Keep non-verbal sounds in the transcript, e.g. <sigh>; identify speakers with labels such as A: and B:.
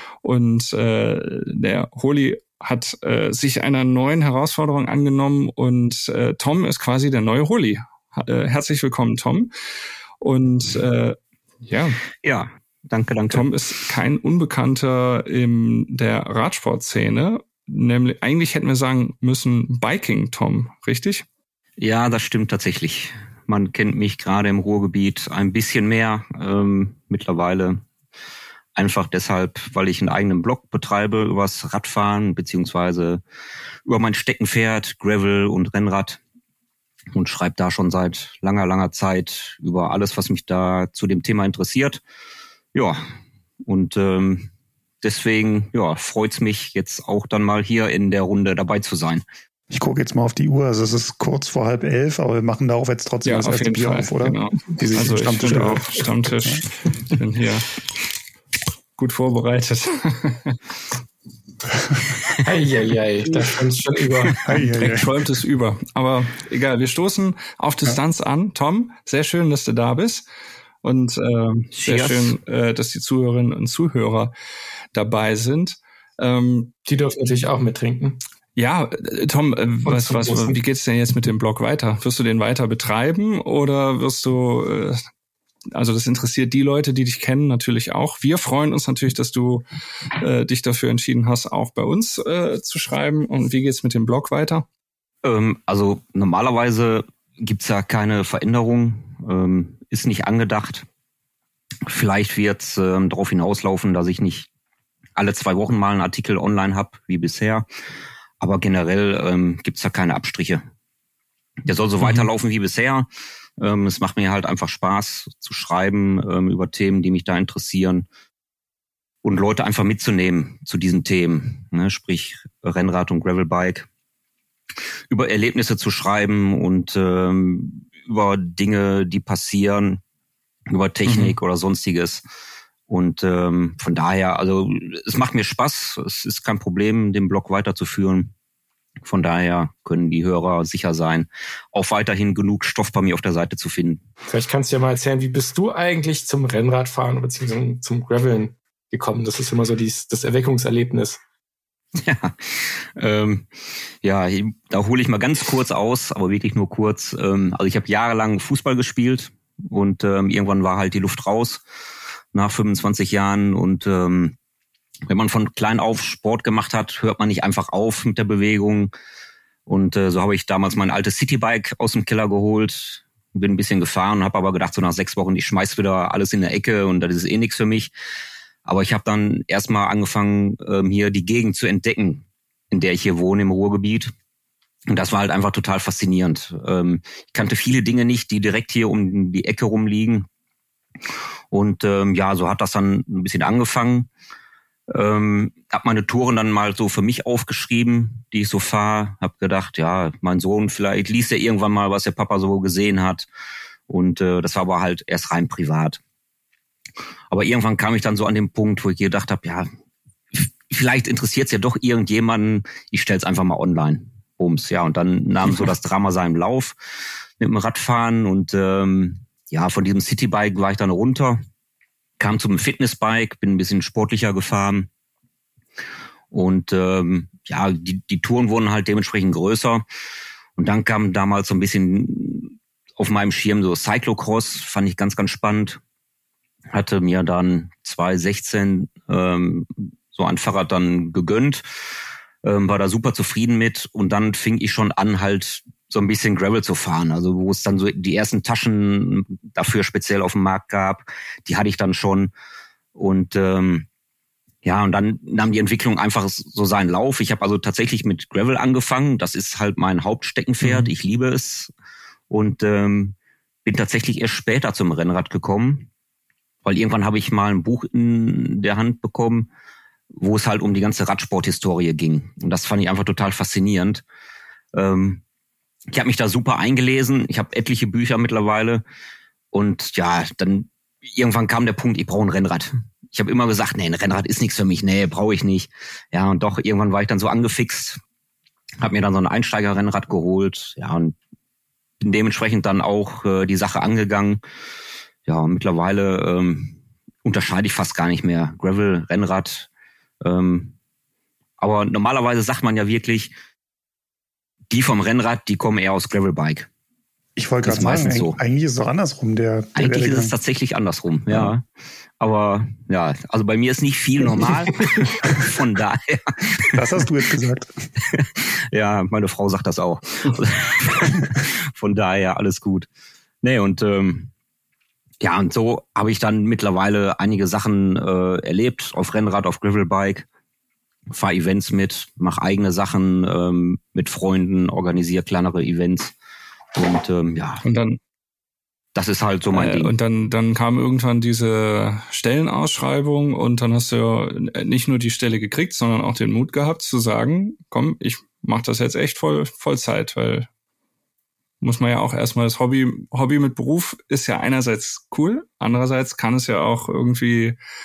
A: Und äh, der Holi hat äh, sich einer neuen Herausforderung angenommen und äh, Tom ist quasi der neue Holi. Äh, herzlich willkommen, Tom. Und äh, ja.
B: Ja, danke, danke.
A: Tom ist kein Unbekannter in der Radsportszene. Nämlich, eigentlich hätten wir sagen müssen Biking, Tom, richtig?
B: Ja, das stimmt tatsächlich. Man kennt mich gerade im Ruhrgebiet ein bisschen mehr ähm, mittlerweile. Einfach deshalb, weil ich einen eigenen Blog betreibe übers Radfahren beziehungsweise über mein Steckenpferd, Gravel und Rennrad und schreibe da schon seit langer, langer Zeit über alles, was mich da zu dem Thema interessiert. Ja, und ähm, deswegen ja, freut's mich jetzt auch dann mal hier in der Runde dabei zu sein.
C: Ich gucke jetzt mal auf die Uhr, also es ist kurz vor halb elf, aber wir machen darauf jetzt trotzdem
A: ja, das erste Bier auf, oder? Genau.
C: Also Stammtisch
A: ich bin auch Stammtisch. Ich bin hier gut vorbereitet. <laughs>
D: Eieiei, da träumt schon über.
A: Da träumt es über. Aber egal, wir stoßen auf Distanz ja. an. Tom, sehr schön, dass du da bist. Und äh, sehr yes. schön, äh, dass die Zuhörerinnen und Zuhörer dabei sind.
D: Ähm, die dürfen natürlich auch mittrinken.
A: Ja, äh, Tom, äh, was, was, wie geht's denn jetzt mit dem Blog weiter? Wirst du den weiter betreiben oder wirst du, äh, also das interessiert die Leute, die dich kennen, natürlich auch. Wir freuen uns natürlich, dass du äh, dich dafür entschieden hast, auch bei uns äh, zu schreiben. Und wie geht's mit dem Blog weiter?
B: Ähm, also normalerweise gibt's ja keine Veränderung, ähm, ist nicht angedacht. Vielleicht wird's ähm, darauf hinauslaufen, dass ich nicht alle zwei Wochen mal einen Artikel online habe, wie bisher. Aber generell ähm, gibt da keine Abstriche. Der soll so mhm. weiterlaufen wie bisher. Ähm, es macht mir halt einfach Spaß zu schreiben ähm, über Themen, die mich da interessieren und Leute einfach mitzunehmen zu diesen Themen, ne? sprich Rennrad und Gravelbike, über Erlebnisse zu schreiben und ähm, über Dinge, die passieren, über Technik mhm. oder sonstiges. Und ähm, von daher, also es macht mir Spaß, es ist kein Problem, den Blog weiterzuführen. Von daher können die Hörer sicher sein, auch weiterhin genug Stoff bei mir auf der Seite zu finden.
D: Vielleicht kannst du ja mal erzählen, wie bist du eigentlich zum Rennradfahren bzw. zum Graveln gekommen? Das ist immer so dies, das Erweckungserlebnis. <laughs>
B: Ja, ähm, ja, da hole ich mal ganz kurz aus, aber wirklich nur kurz. Ähm, also ich habe jahrelang Fußball gespielt und ähm, irgendwann war halt die Luft raus nach 25 Jahren und ähm, wenn man von klein auf Sport gemacht hat, hört man nicht einfach auf mit der Bewegung. Und äh, so habe ich damals mein altes Citybike aus dem Keller geholt, bin ein bisschen gefahren, habe aber gedacht, so nach sechs Wochen, ich schmeiß wieder alles in der Ecke und das ist eh nichts für mich. Aber ich habe dann erstmal angefangen, hier die Gegend zu entdecken, in der ich hier wohne, im Ruhrgebiet. Und das war halt einfach total faszinierend. Ähm, ich kannte viele Dinge nicht, die direkt hier um die Ecke rumliegen. Und ähm, ja, so hat das dann ein bisschen angefangen. Ähm, hab meine Touren dann mal so für mich aufgeschrieben, die ich so fahre. Hab gedacht, ja, mein Sohn vielleicht liest er irgendwann mal, was der Papa so gesehen hat. Und äh, das war aber halt erst rein privat. Aber irgendwann kam ich dann so an den Punkt, wo ich gedacht habe, ja, vielleicht interessiert es ja doch irgendjemanden, ich stell's einfach mal online. Bums, ja. Und dann nahm so das Drama seinen Lauf mit dem Radfahren und ähm, ja, von diesem Citybike war ich dann runter kam zum Fitnessbike, bin ein bisschen sportlicher gefahren. Und ähm, ja, die, die Touren wurden halt dementsprechend größer. Und dann kam damals so ein bisschen auf meinem Schirm so Cyclocross, fand ich ganz, ganz spannend. Hatte mir dann 2016 ähm, so ein Fahrrad dann gegönnt, ähm, war da super zufrieden mit. Und dann fing ich schon an, halt so ein bisschen Gravel zu fahren. Also wo es dann so die ersten Taschen dafür speziell auf dem Markt gab, die hatte ich dann schon. Und ähm, ja, und dann nahm die Entwicklung einfach so seinen Lauf. Ich habe also tatsächlich mit Gravel angefangen. Das ist halt mein Hauptsteckenpferd. Mhm. Ich liebe es. Und ähm, bin tatsächlich erst später zum Rennrad gekommen, weil irgendwann habe ich mal ein Buch in der Hand bekommen, wo es halt um die ganze Radsporthistorie ging. Und das fand ich einfach total faszinierend. Ähm, ich habe mich da super eingelesen. Ich habe etliche Bücher mittlerweile. Und ja, dann irgendwann kam der Punkt, ich brauche ein Rennrad. Ich habe immer gesagt, nee, ein Rennrad ist nichts für mich. Nee, brauche ich nicht. Ja, und doch, irgendwann war ich dann so angefixt, habe mir dann so ein Einsteigerrennrad geholt. Ja, und bin dementsprechend dann auch äh, die Sache angegangen. Ja, mittlerweile ähm, unterscheide ich fast gar nicht mehr. Gravel, Rennrad. Ähm, aber normalerweise sagt man ja wirklich, die vom Rennrad, die kommen eher aus Gravelbike.
C: Ich wollte gerade sagen, so. eigentlich ist es doch andersrum. Der, der
B: eigentlich Werdegang. ist es tatsächlich andersrum, ja. ja. Aber ja, also bei mir ist nicht viel normal. <laughs> Von daher.
C: Das hast du jetzt gesagt. <laughs>
B: ja, meine Frau sagt das auch. <laughs> Von daher alles gut. Nee, und ähm, ja, und so habe ich dann mittlerweile einige Sachen äh, erlebt auf Rennrad, auf Gravelbike fahre Events mit, mache eigene Sachen ähm, mit Freunden, organisiere kleinere Events und ähm, ja.
A: Und dann
B: das ist halt so mein äh, Ding.
A: Und dann, dann kam irgendwann diese Stellenausschreibung und dann hast du ja nicht nur die Stelle gekriegt, sondern auch den Mut gehabt zu sagen, komm, ich mach das jetzt echt voll Vollzeit, weil muss man ja auch erstmal das Hobby, Hobby mit Beruf ist ja einerseits cool, andererseits kann es ja auch irgendwie